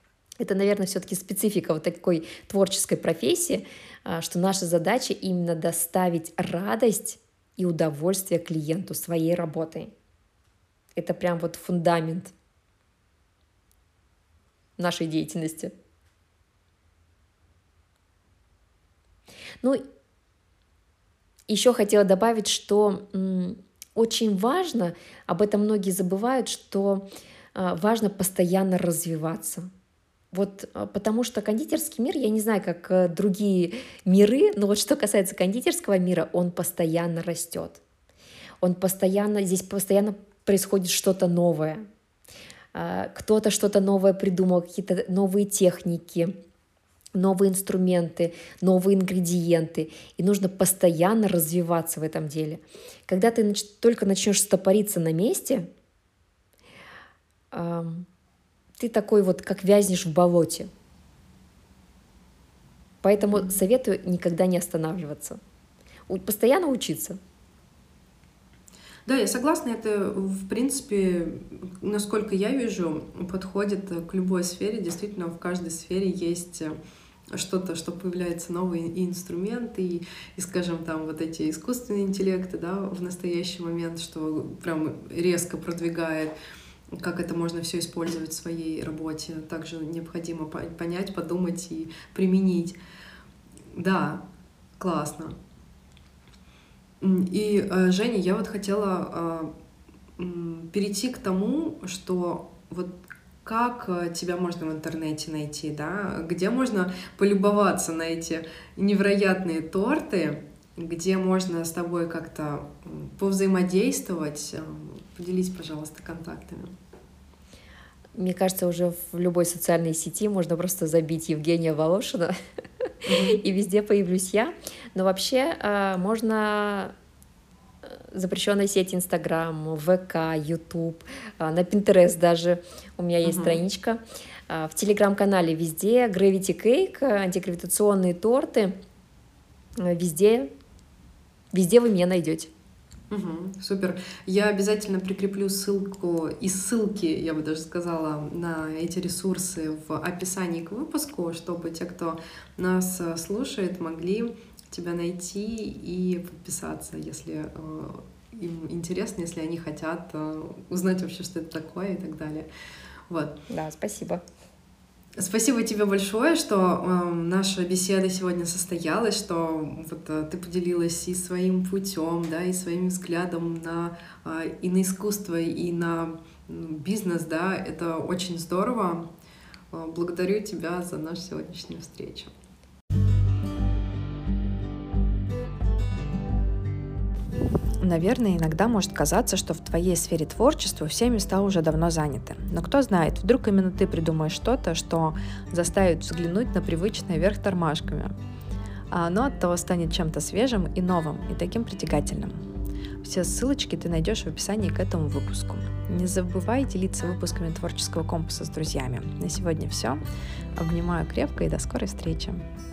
Это, наверное, все-таки специфика вот такой творческой профессии, а, что наша задача именно доставить радость и удовольствие клиенту своей работой. Это прям вот фундамент нашей деятельности. Ну, еще хотела добавить, что очень важно, об этом многие забывают, что а, важно постоянно развиваться – вот а, потому что кондитерский мир, я не знаю, как э, другие миры, но вот что касается кондитерского мира, он постоянно растет. Он постоянно, здесь постоянно происходит что-то новое. А, кто-то что-то новое придумал, какие-то новые техники, новые инструменты, новые ингредиенты. И нужно постоянно развиваться в этом деле. Когда ты только начнешь стопориться на месте, ты такой вот, как вязнешь в болоте. Поэтому советую никогда не останавливаться. Постоянно учиться. Да, я согласна, это, в принципе, насколько я вижу, подходит к любой сфере. Действительно, в каждой сфере есть что-то, что появляются новые и инструменты, и, и, скажем, там вот эти искусственные интеллекты, да, в настоящий момент, что прям резко продвигает как это можно все использовать в своей работе. Также необходимо понять, подумать и применить. Да, классно. И, э, Женя, я вот хотела э, перейти к тому, что вот как э, тебя можно в интернете найти, да, где можно полюбоваться на эти невероятные торты, где можно с тобой как-то повзаимодействовать. Поделись, пожалуйста, контактами. Мне кажется, уже в любой социальной сети можно просто забить Евгения Волошина, и везде появлюсь я. Но вообще а, можно э, запрещенная сеть Инстаграм, ВК, Ютуб, а, на Пинтерест даже у меня есть страничка. В Телеграм-канале везде Gravity Cake, антигравитационные торты. Везде, везде вы меня найдете. Угу, супер. Я обязательно прикреплю ссылку и ссылки, я бы даже сказала, на эти ресурсы в описании к выпуску, чтобы те, кто нас э, слушает, могли тебя найти и подписаться, если э, им интересно, если они хотят э, узнать вообще, что это такое и так далее. Вот. Да, спасибо. Спасибо тебе большое, что э, наша беседа сегодня состоялась, что вот э, ты поделилась и своим путем, да, и своим взглядом на э, и на искусство, и на бизнес, да, это очень здорово. Э, благодарю тебя за нашу сегодняшнюю встречу. Наверное, иногда может казаться, что в твоей сфере творчества все места уже давно заняты. Но кто знает, вдруг именно ты придумаешь что-то, что заставит взглянуть на привычное вверх тормашками. А оно от того станет чем-то свежим и новым, и таким притягательным. Все ссылочки ты найдешь в описании к этому выпуску. Не забывай делиться выпусками творческого компаса с друзьями. На сегодня все. Обнимаю крепко и до скорой встречи.